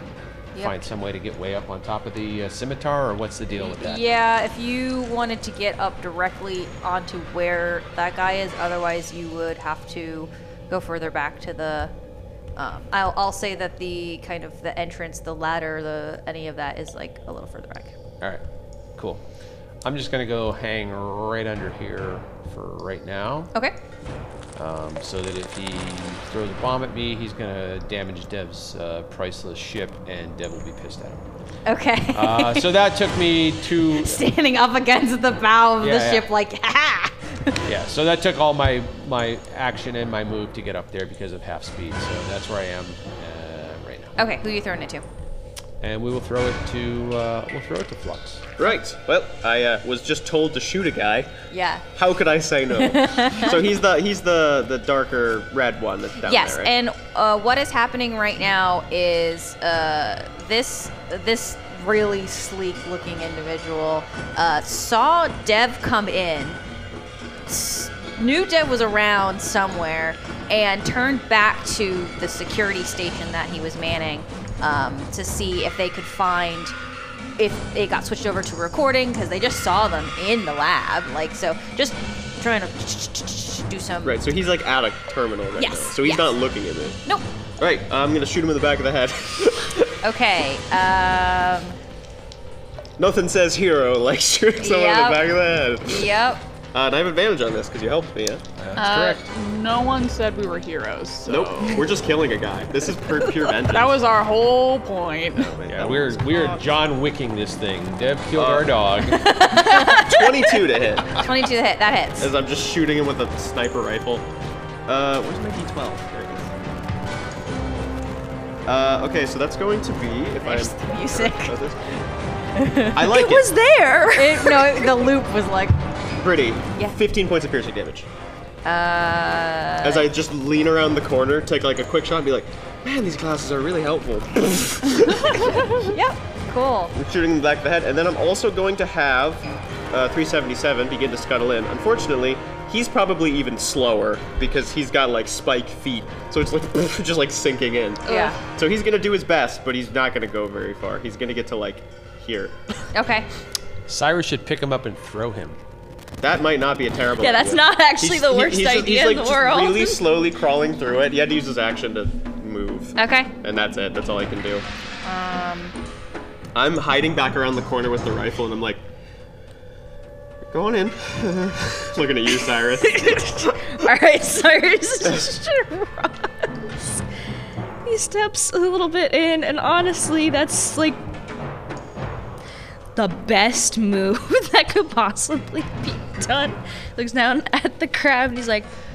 Yep. find some way to get way up on top of the uh, scimitar, or what's the deal with that? Yeah, if you wanted to get up directly onto where that guy is, otherwise you would have to go further back to the. Um, I'll, I'll say that the kind of the entrance, the ladder, the any of that is like a little further back. All right, cool. I'm just gonna go hang right under here for right now. Okay. Um, so that if he throws a bomb at me, he's gonna damage Dev's uh, priceless ship, and Dev will be pissed at him. Okay. Uh, so that took me two. Standing up against the bow of Yeah, the yeah. ship, like ha! Yeah. So that took all my my action and my move to get up there because of half speed. So that's where I am uh, right now. Okay, who you throwing it to? And we will throw it to uh, we'll throw it to Flux. Right. Well, I uh, was just told to shoot a guy. Yeah. How could I say no? so he's the he's the the darker red one that's down yes, there. right? and uh, what is happening right now is uh, this this really sleek looking individual uh, saw Dev come in, s- knew Dev was around somewhere, and turned back to the security station that he was manning um, to see if they could find if it got switched over to recording because they just saw them in the lab. Like so, just trying to do some right. So he's like at a terminal right Yes, now. So he's yes. not looking at me. Nope. Right. I'm gonna shoot him in the back of the head. Okay. Um. Nothing says hero like shooting someone in Yep. the back of the head. Yep. Uh, and I have advantage on this because you helped me. Yeah. Uh, No one said we were heroes. So. Nope. We're just killing a guy. This is pure, pure vengeance. That was our whole point. Yeah, we're we're John Wicking this thing. Dev killed our dog. 22 to hit. 22 to hit. That hits. As I'm just shooting him with a sniper rifle. Uh, where's my d12? There it is. Uh, okay, so that's going to be if There's I'm the music. about this. I like it. was there. no, it- the loop was like. Pretty. Yeah. 15 points of piercing damage. Uh. As I just lean around the corner, take like a quick shot, and be like, "Man, these glasses are really helpful." Yep. Cool. I'm shooting in the back of the head, and then I'm also going to have uh, 377 begin to scuttle in. Unfortunately, he's probably even slower because he's got like spike feet, so it's like just like sinking in. Yeah. So he's gonna do his best, but he's not gonna go very far. He's gonna get to like here. Okay. Cyrus should pick him up and throw him. That might not be a terrible. Yeah, that's idea. not actually the worst he's, he's, idea in like, the just world. Really slowly crawling through it. He had to use his action to move. Okay. And that's it. That's all I can do. Um. I'm hiding back around the corner with the rifle, and I'm like, "Go on in." Looking at you, Cyrus. Uh, All right, Cyrus just arrives. He steps a little bit in, and honestly, that's like the best move that could possibly be done. Looks down at the crab and he's like,